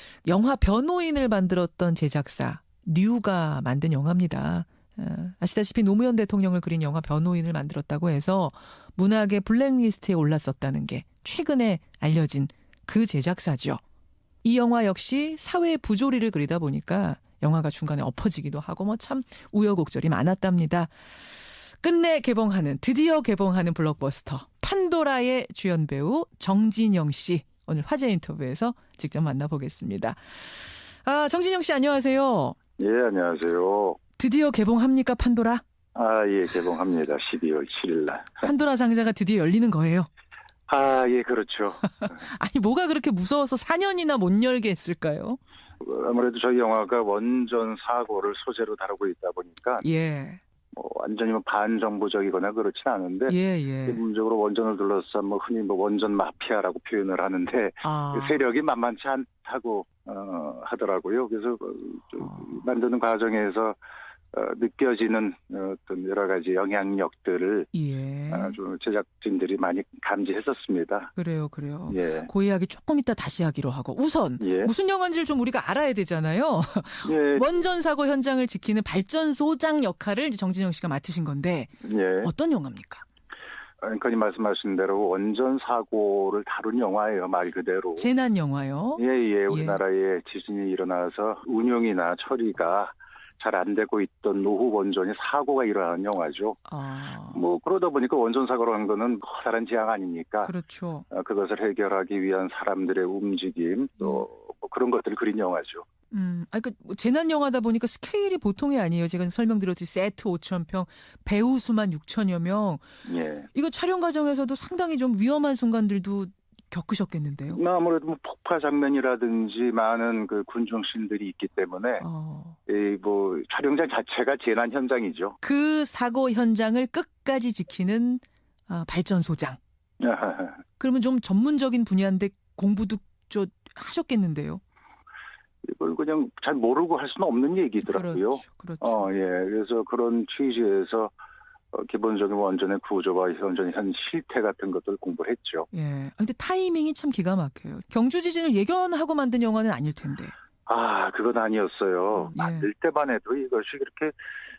영화 변호인을 만들었던 제작사 뉴가 만든 영화입니다. 어, 아시다시피 노무현 대통령을 그린 영화 변호인을 만들었다고 해서 문학의 블랙리스트에 올랐었다는 게 최근에 알려진 그 제작사죠. 이 영화 역시 사회 부조리를 그리다 보니까 영화가 중간에 엎어지기도 하고 뭐 참 우여곡절이 많았답니다. 끝내 개봉하는 드디어 개봉하는 블록버스터 판도라의 주연 배우 정진영 씨 오늘 화제 인터뷰에서 직접 만나보겠습니다. 아 정진영 씨 안녕하세요. 예, 안녕하세요. 드디어 개봉합니까 판도라? 아, 예, 개봉합니다. 12월 7일 날. 판도라 상자가 드디어 열리는 거예요. 아, 예, 그렇죠. 아니 뭐가 그렇게 무서워서 4년이나 못 열게 했을까요? 아무래도 저희 영화가 원전 사고를 소재로 다루고 있다 보니까 예, 뭐 완전히 뭐 반정부적이거나 그렇진 않은데 예, 예. 기본적으로 원전을 둘러싼 뭐 흔히 뭐 원전 마피아라고 표현을 하는데 아, 세력이 만만치 않다고 어, 하더라고요. 그래서 어, 좀 만드는 과정에서 어, 느껴지는 어, 어떤 여러 가지 영향력들을 예. 아, 좀 제작진들이 많이 감지했었습니다. 그래요, 그래요. 예. 그 이야기 조금 이따 다시 하기로 하고 우선 예. 무슨 영화인지를 좀 우리가 알아야 되잖아요. 예. 원전 사고 현장을 지키는 발전소장 역할을 정진영 씨가 맡으신 건데 예. 어떤 영화입니까? 앵커님 말씀하신 대로 원전 사고를 다룬 영화예요, 말 그대로. 재난 영화요. 예, 예. 우리나라에 지진이 일어나서 운영이나 처리가 잘 안 되고 있던 노후 원전이 사고가 일어나는 영화죠. 아, 뭐 그러다 보니까 원전 사고로 한 거는 커다란 재앙 아닙니까? 그렇죠. 어, 그것을 해결하기 위한 사람들의 움직임 또 뭐 그런 것들을 그린 영화죠. 음, 아, 그 재난 영화다 보니까 스케일이 보통이 아니에요. 제가 설명드렸듯이 세트 5천 평, 배우 수만 6천여 명. 예. 이거 촬영 과정에서도 상당히 좀 위험한 순간들도 겪으셨겠는데요. 뭐 아무래도 뭐 폭파 장면이라든지 많은 그 군중신들이 있기 때문에 어, 이뭐 촬영장 자체가 재난 현장이죠. 그 사고 현장을 끝까지 지키는 아, 발전소장. 그러면 좀 전문적인 분야인데 공부도 좀 하셨겠는데요. 이걸 그냥 잘 모르고 할 수는 없는 얘기더라고요. 그렇죠. 그렇죠. 어, 예. 그래서 그런 취지에서 어, 기본적인 원전의 구조와 원전의 현 실태 같은 것들 공부를 했죠. 예. 아, 근데 타이밍이 참 기가 막혀요. 경주 지진을 예견하고 만든 영화는 아닐 텐데. 아, 그건 아니었어요. 예. 만들 때만 해도 이것이 그렇게